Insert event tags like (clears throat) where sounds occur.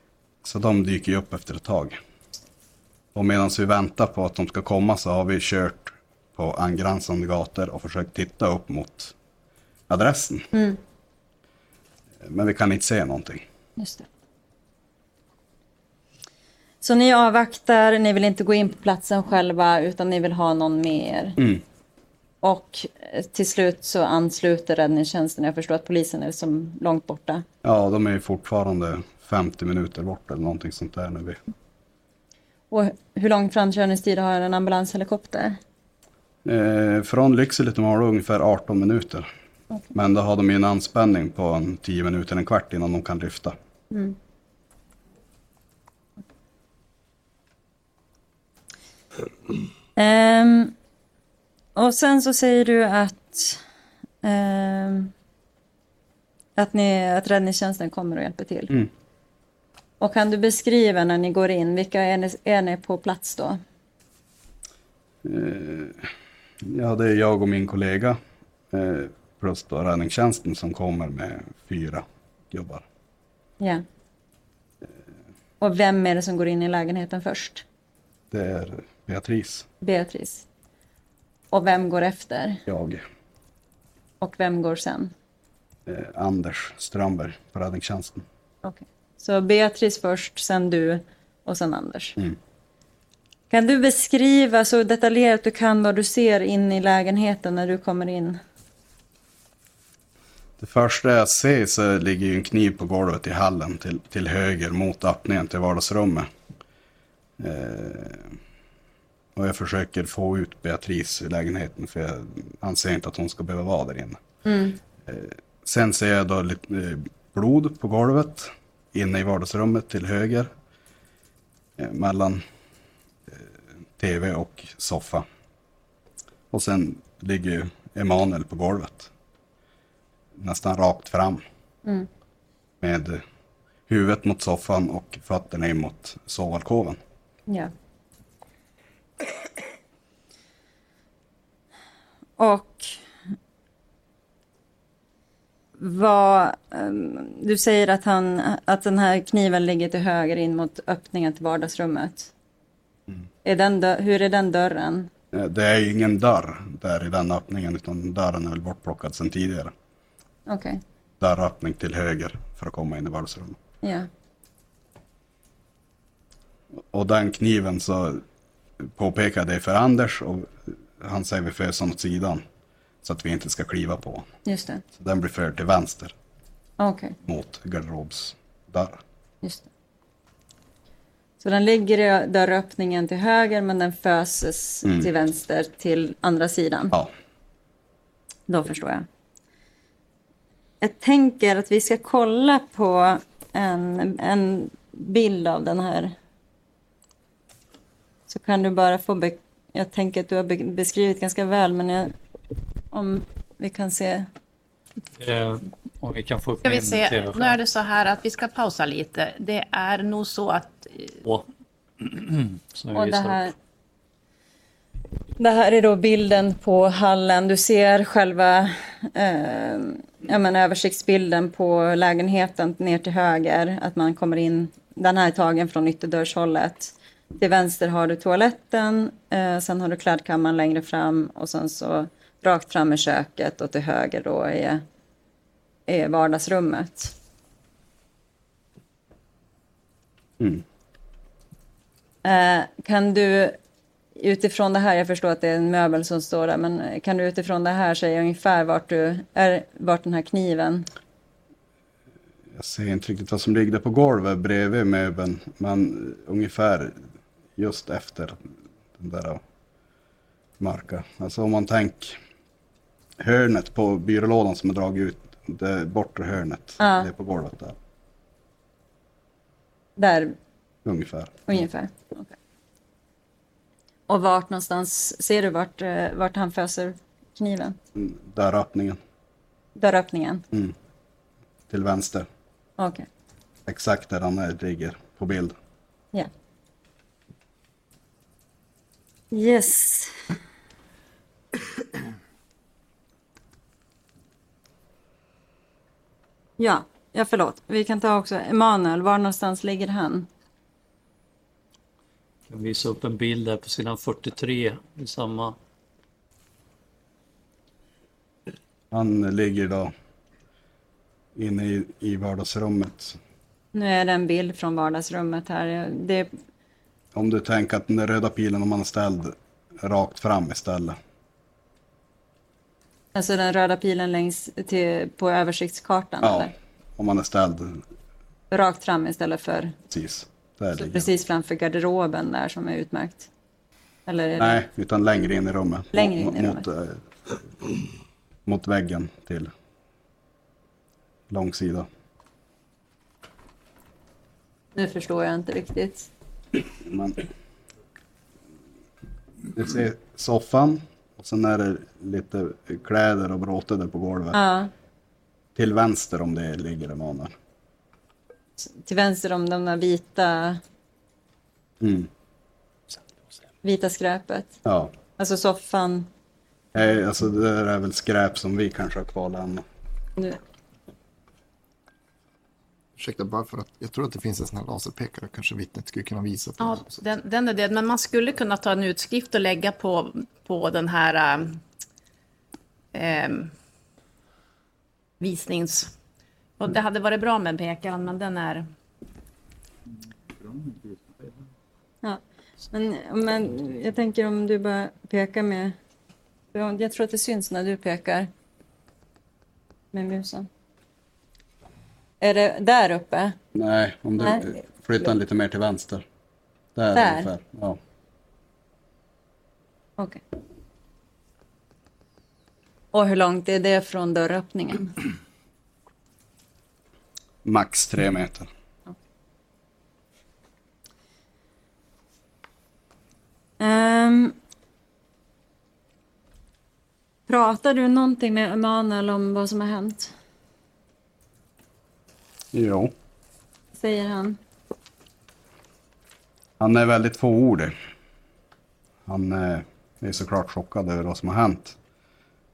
Så de dyker ju upp efter ett tag. Och medan vi väntar på att de ska komma så har vi kört på angränsande gator och försökt titta upp mot adressen. Men vi kan inte se någonting. Just det. Så ni avvaktar, ni vill inte gå in på platsen själva utan ni vill ha någon med er. Och eh, till slut så ansluter räddningstjänsten, jag förstår att polisen är som långt borta. Ja, de är ju fortfarande 50 minuter bort eller någonting sånt där nu. Och hu- hur lång framkörningstid har en ambulanshelikopter? Eh, från Lycksele till Malå ungefär 18 minuter. Men då har de ju en anspänning på en 10 minuter, en kvart innan de kan lyfta. Ehm, och sen så säger du att, ehm, att, ni, att räddningstjänsten kommer och hjälper till. Mm. Och kan du beskriva när ni går in, vilka är ni, är ni på plats då? Ja, det är jag och min kollega eh, plus då räddningstjänsten som kommer med fyra gubbar. Ja. Och vem är det som går in i lägenheten först? Det är Beatrice, Beatrice. Och vem går efter? jag, Och vem går sen? eh, Anders Strömberg på räddningstjänsten. Okej. Så Beatrice först, sen du och sen Anders. Kan du beskriva så detaljerat du kan vad du ser in i lägenheten när du kommer in? Det första jag ser så ligger ju en kniv på golvet i hallen till, till höger mot öppningen till vardagsrummet. Eh, och jag försöker få ut Beatrice i lägenheten för jag anser inte att hon ska behöva vara där inne. Eh, sen ser jag då lite eh, blod på golvet inne i vardagsrummet till höger. Eh, mellan eh, tv och soffa. Och sen ligger ju Emanuel på golvet nästan rakt fram. Med huvudet mot soffan och fötterna in mot sovalkoven. Ja. Och vad, ehm, du säger att, han, att den här kniven ligger till höger in mot öppningen till vardagsrummet. Är den dö- hur är den dörren? Eh, Det är ju ingen dörr där i den öppningen utan dörren är väl bortplockad sedan tidigare. Okej, Dörröppning till höger för att komma in i vardagsrummet. ja. Och den kniven så påpekade jag för Anders och han säger vi föser åt sidan så att vi inte ska kliva på. Just det. Så den blir förd till vänster Ah, Okej, mot garderobsdörren. just det. Så den ligger i dörröppningen till höger men den föses till vänster till andra sidan. Ja, Då förstår jag. Jag tänker att vi ska kolla på en, en bild av den här. Så kan du bara få... Be- jag tänker att du har be- beskrivit ganska väl, men jag, om vi kan se... Eh, om vi kan få upp Ska vi min se, TV-skärm. nu är det så här att vi ska pausa lite. Det är nog så att eh, Åh. (clears throat) Så nu Och det visar- här, det här är då bilden på hallen. Du ser själva eh, ja, men översiktsbilden på lägenheten ner till höger. Att man kommer in. Den här är tagen från ytterdörrshållet. Till vänster har du toaletten. Eh, sen har du klädkammaren längre fram. Och sen så rakt fram är köket. Och till höger då är, är vardagsrummet. Eh, Kan du utifrån det här, jag förstår att det är en möbel som står där, men eh, kan du utifrån det här säga ungefär vart, du är, vart den här kniven... jag ser inte riktigt vad som ligger på golvet bredvid möbeln men ungefär just efter den där marka. Alltså om man tänker hörnet på byrålådan som är dragit ut, det bortre hörnet, det är på golvet där Där ungefär. ungefär. Okej. Och vart någonstans, ser du vart, eh, vart han föser kniven? Mm, Där öppningen Dörröppningen? till vänster, Okej, exakt där han är, ligger på bild. ja. Yes. Ja, ja, förlåt. Vi kan ta också Emanuel. Var någonstans ligger han? kan visa upp en bild där på sidan 43 i samma... Han ligger då inne i, i vardagsrummet. Nu är det en bild från vardagsrummet här. Det, Om du tänker att den där röda pilen, om man är ställd rakt fram istället. alltså den röda pilen längs till, på översiktskartan. Ja, Eller? om man är ställd Rakt fram istället för precis. Där så ligger precis framför garderoben där som är utmärkt. Eller är den. det? Nej, utan längre in i rummet. Längre in i Mot- mot, eh, mot väggen till långsida. Nu förstår jag inte riktigt. Men... Du ser soffan och sen är det lite kläder och bråte där på golvet. Ja, Till vänster om det ligger en annan. till vänster om de där vita, Mm. vita skräpet. Ja. Alltså soffan. Eh, Alltså det där är väl skräp som vi kanske har kvar lämna. Nu. Ursäkta, bara för att jag tror att det finns en sån här laserpekare. Kanske vittnet skulle kunna visa på Ja, den. Så- den, den är det. Men man skulle kunna ta en utskrift och lägga på, på den här eh, ehm, visnings... Och det hade varit bra med en pekaren, men den är... Ja. Men, men jag tänker om du bara pekar med... Ja, Jag tror att det syns när du pekar med musen. Är det där uppe? Nej, om du Nej. eh, flyttar den lite mer till vänster. Där, Där? ungefär. Ja. Okej. Och hur långt är det från dörröppningen? Max tre meter. Um, pratar du någonting med Emanuel om vad som har hänt? Jo. Säger han. Han är väldigt fåordig. Han eh, är såklart chockad över vad som har hänt.